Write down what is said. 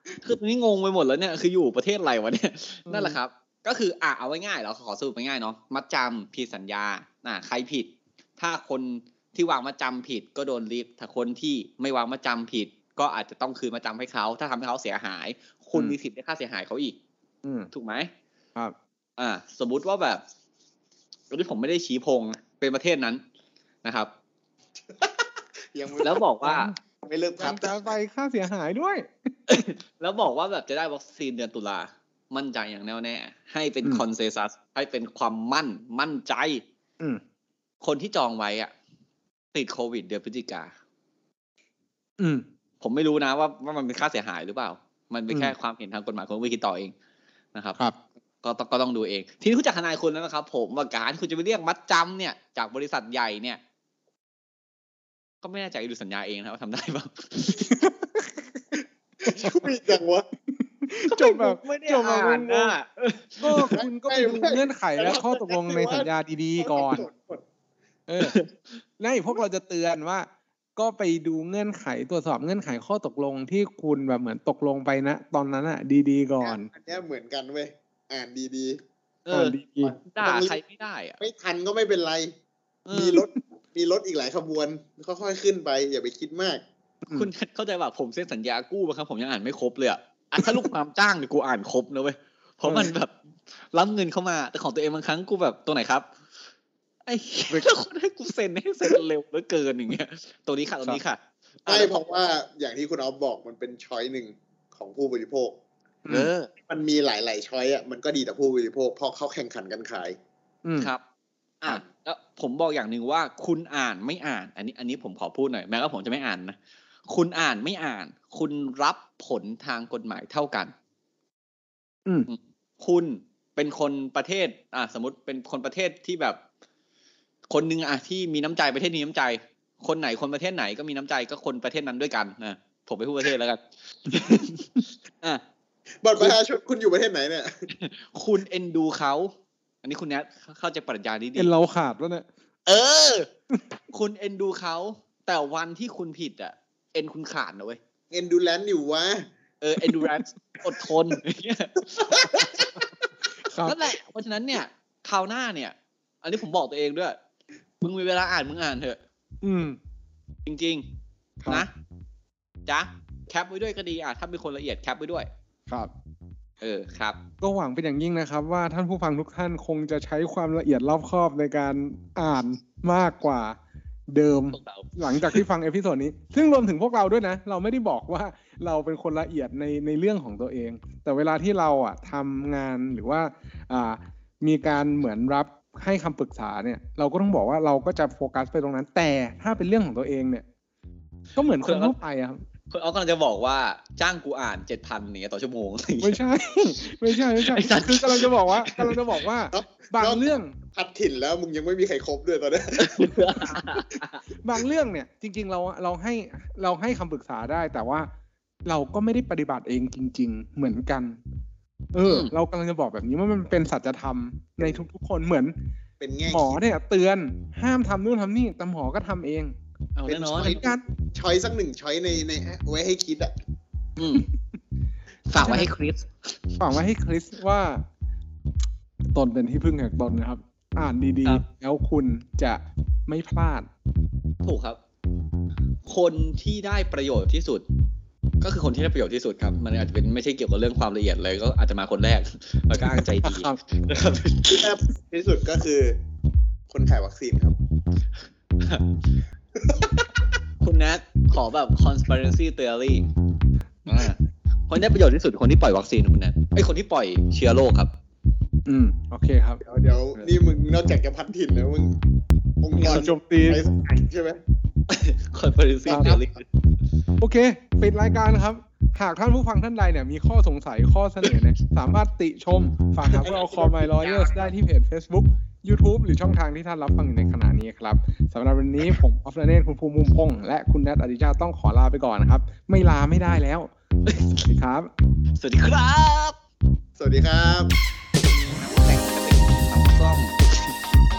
คือตอนนี้งงไปหมดแล้วเนี่ยคืออยู่ประเทศอะไรวะเนี่ย อืม นั่นแหละครับ ก็คืออ่ะเอาไว้ง่ายเราขอสรุปง่ายๆเนาะมัดจำผิดสัญญาน่ะใครผิด ถ้าคนที่วางมัดจำผิดก็โดนรีบถ้าคนที่ไม่วางมัดจำผิด ก็อาจจะต้องคืนมัดจำให้เขา ถ้าทำให้เขาเสียหาย คุณมีสิทธิ์ได้ค่าเสียหายเขาอีก อืม ถูกไหม ครับ อ่า สมมุติว่าแบบอันนี้ผมไม่ได้ชี้พงนะเป็นประเทศนั้นนะครับ ยังไม่ แล้วบอก ว่า ไม่เลิก ครั พั บ ด จะไปค่าเสียหายด้วย แล้วบอกว่าแบบจะได้วัคซีนเดือนตุลา มั่นใจอย่างแน่วแน่ ให้เป็น อืม คอนเซซัส ให้เป็นความมั่น มั่นใจ อืม คนที่จองไว้อะติดโควิดเดือนพฤศจิกา อืม ผมไม่รู้นะว่าว่ามันเป็นค่าเสียหายหรือเปล่า มันเป็น อืม แค่ความเห็นทางกฎหมายคนวิคิดต่อเองนะครับ ครับ ก็ต้องก็ต้องดูเอง ทีนี้คุณจากทนายคุณแล้วนะครับ ผมว่าการที่คุณจะไปเรียกมัดจำเนี่ย จากบริษัทใหญ่เนี่ย ก็ไม่แน่ใจดูสัญญาเองนะครับว่าทำได้ป่า ช่วยจังวะ จบแบบ ไม่ได้ จบแบบ อ่าน ง นะ งๆก็คุณก็ไปดูเงื่อนไขและข้อตกลงในสัญญาดีๆก่อน เออในพวกเราจะเตือนว่า ก็ไปดูเงื่อนไขตรวจสอบเงื่อนไขข้อตกลงที่คุณแบบเหมือนตกลงไปนะ ตอนนั้นอ่ะ ดีๆก่อน อันเนี้ยเหมือนกันเว้ย อ่านดี เอ อ่า อน ดี ๆ ด่า ต้องรีบ ใครไม่ได้อะ ไม่ทันก็ไม่เป็นไร เออ มีรถ มีรถอีกหลายขบวน ค่อยๆขึ้นไป อย่าไปคิดมาก ๆ คุณเข้าใจว่าผมเซ็นสัญญากู้มาครับ ผมยังอ่านไม่ครบเลยอะอ่ะถ้าลูกความจ้างเนี่ยกูอ่านครบนะเว้ยเพราะมันแบบรับเงินเข้ามาแต่ของตัวเองบางครั้งกูแบบตัวไหนครับ ไอ้เหี้ย แล้วคนให้กูเซ็นให้เซ็นเร็วเหลือเกินอย่างเงี้ยตัวนี้ค่ะตัวนี้ค่ะ ไม่เพราะว่าอย่างที่คุณออฟบอกมันเป็นช้อยหนึ่งของผู้บริโภค เออ มันมีหลายๆช้อยอ่ะมันก็ดีต่อผู้บริโภคเพราะเขาแข่งขันกันขาย อืม ครับ อ่ะแล้วผมบอกอย่างหนึ่งว่า คุณอ่านไม่อ่าน อันนี้อันนี้ผมขอพูดหน่อยแม้ว่าผมจะไม่อ่านนะคุณอ่านไม่อ่าน คุณรับผลทางกฎหมายเท่ากัน อืม คุณเป็นคนประเทศ อ่า สมมติเป็นคนประเทศที่แบบ คนหนึ่งอ่ะที่มีน้ำใจประเทศนี้น้ำใจ คนไหนคนประเทศไหนก็มีน้ำใจก็คนประเทศนั้นด้วยกันนะผมไปพูดประเทศแล้วกัน อ่ะ บัตรประชาชนคุณอยู่ประเทศไหนเนี่ย คุณเอ็นดูเขาอันนี้คุณแนทเข้าใจปรัชญานี้ดี เอ็นเราขาดแล้วเนี่ย เออ คุณเอ็นดูเขาแต่วันที่คุณผิดอ่ะ เอ็นคุณขาดนะเว้ย เอ็นดูแลนด์อยู่วะ เออ endurance อดทน ครับ นั่นแหละเพราะฉะนั้นเนี่ยคราวหน้าเนี่ย อันนี้ผมบอกตัวเองด้วย มึงมีเวลาอ่านมึงอ่านเถอะ อืม จริง ครับ ๆนะจ๊ะแคปไว้ด้วยก็ดีอ่ะถ้าเป็นคนละเอียดแคปไว้ด้วย ครับ เออครับ ก็หวังเป็นอย่างยิ่งนะครับ ว่าท่านผู้ฟังทุกท่านคงจะใช้ความละเอียดรอบคอบในการอ่านมากกว่าเดิม พวกเรา หลังจากที่ฟังเอพิโซดนี้ ซึ่งรวมถึงพวกเราด้วยนะ เราไม่ได้บอกว่าเราเป็นคนละเอียดในในเรื่องของตัวเอง แต่เวลาที่เราอ่ะทำงานหรือว่าอ่ามีการเหมือนรับให้คำปรึกษาเนี่ย เราก็ต้องบอกว่าเราก็จะโฟกัสไปตรงนั้น แต่ถ้าเป็นเรื่องของตัวเองเนี่ย ก็เหมือนคนทั่วไปอะครับ คุณออฟกำลังจะบอกว่าจ้างกูอ่านเจ็ดพันเนี่ยต่อชั่วโมงอะไรอย่าง ไม่ เงี้ย ใช่ ไม่ใช่ไม่ใช่ ไอ้สัตว์ คือกำลังจะบอกว่ากำลังจะบอกว่า บางเรื่อง พัดถิ่นแล้วมึงยังไม่มีใครครบด้วยตอนเนี้ย บางเรื่องเนี่ย จริง ๆ เราเราให้เราให้คำปรึกษาได้ แต่ว่าเราก็ไม่ได้ปฏิบัติเองจริง ๆ เหมือนกัน เอออ ม เรากำลังจะบอกแบบนี้ว่ามันเป็นสัจธรรมในทุกๆคนเหมือน เป็นแง่ หมอเนี่ยเตือนห้ามทำนู่นทำนี่แต่หมอก็ทำเอง เอา เป็น แน่นอ ช้อนย การ ช้อยสักหนึ่งช้อยในในไว้ให้คิดอะ อืมฝากไว้ให้คริส ฝากไว้ให้คริสว่า ตนเป็นที่พึ่งแห่งตนนะครับ อ่านดี ครับ ๆ แล้วคุณจะไม่พลาด ถูกครับ คนที่ได้ประโยชน์ที่สุด ก็คือคนที่ได้ประโยชน์ที่สุดครับ มันอาจจะเป็นไม่ใช่เกี่ยวกับเรื่องความละเอียดเลย ก็อาจจะมาคนแรก แล้วก็อ้างใจ ดี ครับ นะครับ ที่แน่ที่สุดก็คือ คนขายวัคซีนครับ คุณแนทขอแบบ conspiracy theory อ่าคนได้ประโยชน์ที่สุดคนที่ปล่อยวัคซีนคุณแนทไอยคนที่ปล่อยเชื้อโรคครับ อืม โอเคครับ เดี๋ยวเดี๋ยวนี่มึงนอกจากจะพัดถิ่นแล้วมึงองค์ก เรา ร โจมตี ไปสายใช่ไหม conspiracy ครับ theory โอเค ปิดรายการครับ หากท่านผู้ฟังท่านใดเนี่ยมีข้อสงสัยข้อเสนอเนี่ย สามารถติชม ฝากหาพวกเราคอมไมล์ลอเยอร์ได้ที่เพจ Facebook YouTube หรือช่องทางที่ท่านรับฟังอยู่ในขณะนี้ครับสำหรับวันนี้ผมออฟเลเนตคุณภูมิมุมพงษ์และคุณแนทอดิชาต้องขอลาไปก่อนนะครับ ไม่ลาไม่ได้แล้วสวัสดีครับ สวัสดีครับ สวัสดีครับ แต่งจะไปกินน้ำส้ม